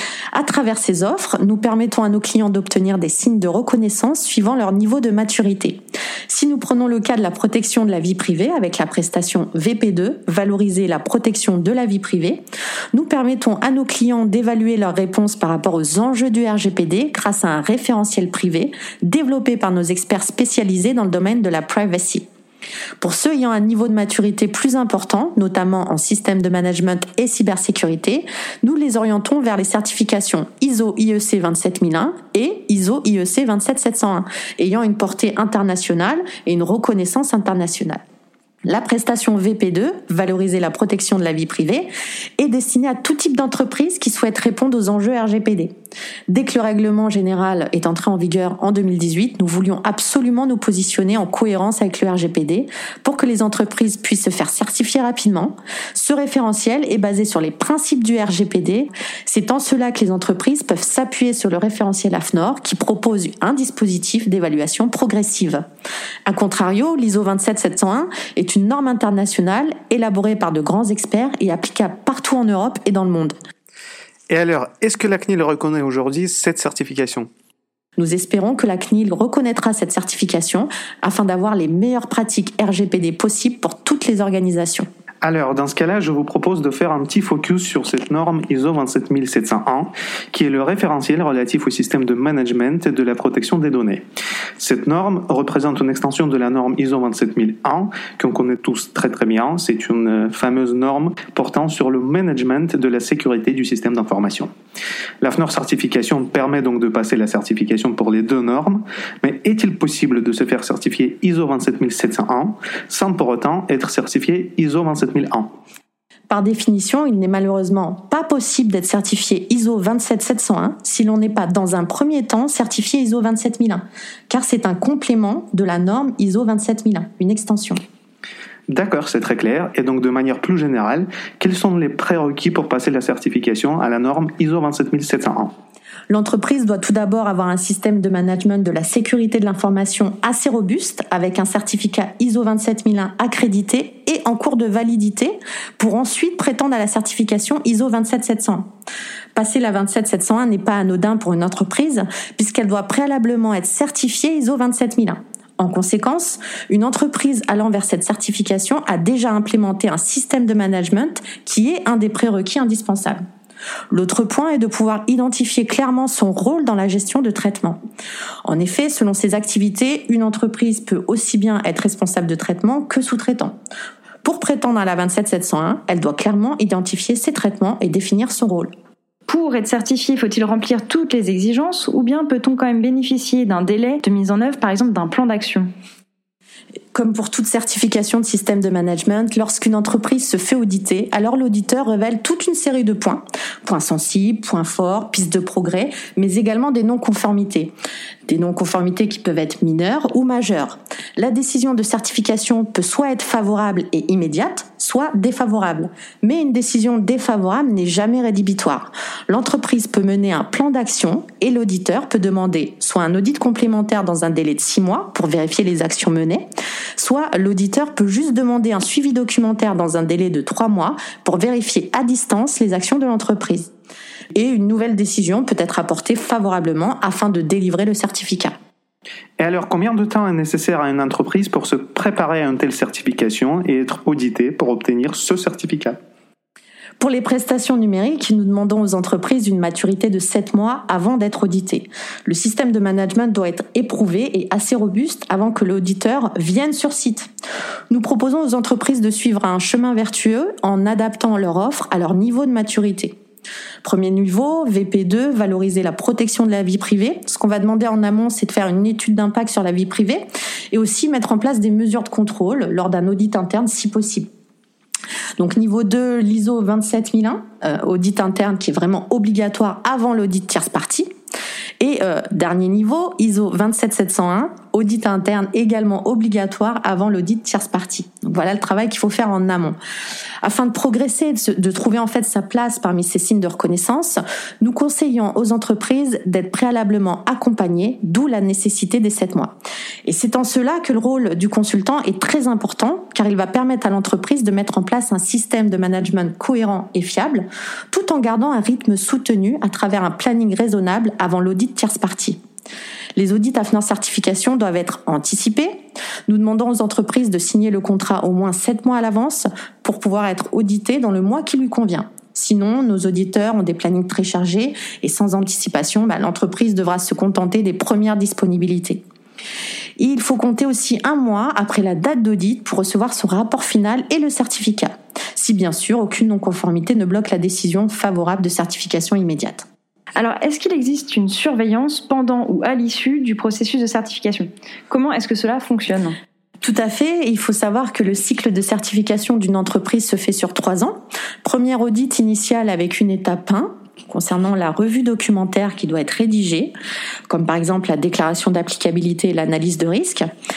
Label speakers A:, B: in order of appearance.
A: À travers ces offres, nous permettons à nos clients d'obtenir des signes de reconnaissance suivant leur niveau de maturité. Si nous prenons le cas de la protection de la vie privée avec la prestation VP2, valoriser la protection de la vie privée, nous permettons à nos clients d'évaluer leur réponse par rapport aux enjeux du RGPD grâce à un référentiel privé développé par nos experts spécialisés dans le domaine de la privacy. Pour ceux ayant un niveau de maturité plus important, notamment en système de management et cybersécurité, nous les orientons vers les certifications ISO IEC 27001 et ISO IEC 27701, ayant une portée internationale et une reconnaissance internationale. La prestation VP2, valoriser la protection de la vie privée, est destinée à tout type d'entreprise qui souhaite répondre aux enjeux RGPD. Dès que le règlement général est entré en vigueur en 2018, nous voulions absolument nous positionner en cohérence avec le RGPD pour que les entreprises puissent se faire certifier rapidement. Ce référentiel est basé sur les principes du RGPD. C'est en cela que les entreprises peuvent s'appuyer sur le référentiel AFNOR qui propose un dispositif d'évaluation progressive. A contrario, l'ISO 27701 est une norme internationale élaborée par de grands experts et applicable partout en Europe et dans le monde.
B: Et alors, est-ce que la CNIL reconnaît aujourd'hui cette certification?
A: Nous espérons que la CNIL reconnaîtra cette certification afin d'avoir les meilleures pratiques RGPD possibles pour toutes les organisations.
B: Alors, dans ce cas-là, je vous propose de faire un petit focus sur cette norme ISO 27701, qui est le référentiel relatif au système de management de la protection des données. Cette norme représente une extension de la norme ISO 27001, qu'on connaît tous très très bien. C'est une fameuse norme portant sur le management de la sécurité du système d'information. L'AFNOR certification permet donc de passer la certification pour les deux normes, mais est-il possible de se faire certifier ISO 27701 sans pour autant être certifié ISO 27001
A: par définition, il n'est malheureusement pas possible d'être certifié ISO 27701 si l'on n'est pas dans un premier temps certifié ISO 27001, car c'est un complément de la norme ISO 27001, une extension.
B: D'accord, c'est très clair. Et donc de manière plus générale, quels sont les prérequis pour passer la certification à la norme ISO 27701
A: L'entreprise doit tout d'abord avoir un système de management de la sécurité de l'information assez robuste, avec un certificat ISO 27001 accrédité et en cours de validité, pour ensuite prétendre à la certification ISO 27701. Passer la 27701 n'est pas anodin pour une entreprise, puisqu'elle doit préalablement être certifiée ISO 27001. En conséquence, une entreprise allant vers cette certification a déjà implémenté un système de management qui est un des prérequis indispensables. L'autre point est de pouvoir identifier clairement son rôle dans la gestion de traitement. En effet, selon ses activités, une entreprise peut aussi bien être responsable de traitement que sous-traitant. Pour prétendre à la 27701, elle doit clairement identifier ses traitements et définir son rôle.
C: Pour être certifié, faut-il remplir toutes les exigences ou bien peut-on quand même bénéficier d'un délai de mise en œuvre, par exemple d'un plan d'action?
A: Comme pour toute certification de système de management, lorsqu'une entreprise se fait auditer, alors l'auditeur révèle toute une série de points. Points sensibles, points forts, pistes de progrès, mais également des non-conformités. Des non-conformités qui peuvent être mineures ou majeures. La décision de certification peut soit être favorable et immédiate, soit défavorable. Mais une décision défavorable n'est jamais rédhibitoire. L'entreprise peut mener un plan d'action et l'auditeur peut demander soit un audit complémentaire dans un délai de six mois pour vérifier les actions menées, soit l'auditeur peut juste demander un suivi documentaire dans un délai de trois mois pour vérifier à distance les actions de l'entreprise. Et une nouvelle décision peut être apportée favorablement afin de délivrer le certificat.
B: Et alors, combien de temps est nécessaire à une entreprise pour se préparer à une telle certification et être auditée pour obtenir ce certificat?
A: Pour les prestations numériques, nous demandons aux entreprises une maturité de 7 mois avant d'être audité. Le système de management doit être éprouvé et assez robuste avant que l'auditeur vienne sur site. Nous proposons aux entreprises de suivre un chemin vertueux en adaptant leur offre à leur niveau de maturité. Premier niveau, VP2, valoriser la protection de la vie privée. Ce qu'on va demander en amont, c'est de faire une étude d'impact sur la vie privée et aussi mettre en place des mesures de contrôle lors d'un audit interne si possible. Donc niveau 2, l'ISO 27001, euh, audit interne qui est vraiment obligatoire avant l'audit tierce partie. Et euh, dernier niveau, ISO 27701, audit interne également obligatoire avant l'audit tierce partie. Voilà le travail qu'il faut faire en amont. Afin de progresser, de, trouver en fait sa place parmi ces signes de reconnaissance, nous conseillons aux entreprises d'être préalablement accompagnées, d'où la nécessité des sept mois. Et c'est en cela que le rôle du consultant est très important, car il va permettre à l'entreprise de mettre en place un système de management cohérent et fiable, tout en gardant un rythme soutenu à travers un planning raisonnable avant l'audit tierce partie. Les audits AFNOR certification doivent être anticipés. Nous demandons aux entreprises de signer le contrat au moins 7 mois à l'avance pour pouvoir être audités dans le mois qui lui convient. Sinon, nos auditeurs ont des plannings très chargés et sans anticipation, bah, l'entreprise devra se contenter des premières disponibilités. Il faut compter aussi un mois après la date d'audit pour recevoir son rapport final et le certificat, si bien sûr aucune non-conformité ne bloque la décision favorable de certification immédiate.
C: Alors, est-ce qu'il existe une surveillance pendant ou à l'issue du processus de certification? Comment est-ce que cela fonctionne?
A: Tout à fait. Il faut savoir que le cycle de certification d'une entreprise se fait sur trois ans. Premier audit initial avec une étape 1 concernant la revue documentaire qui doit être rédigée, comme par exemple la déclaration d'applicabilité et l'analyse de risque.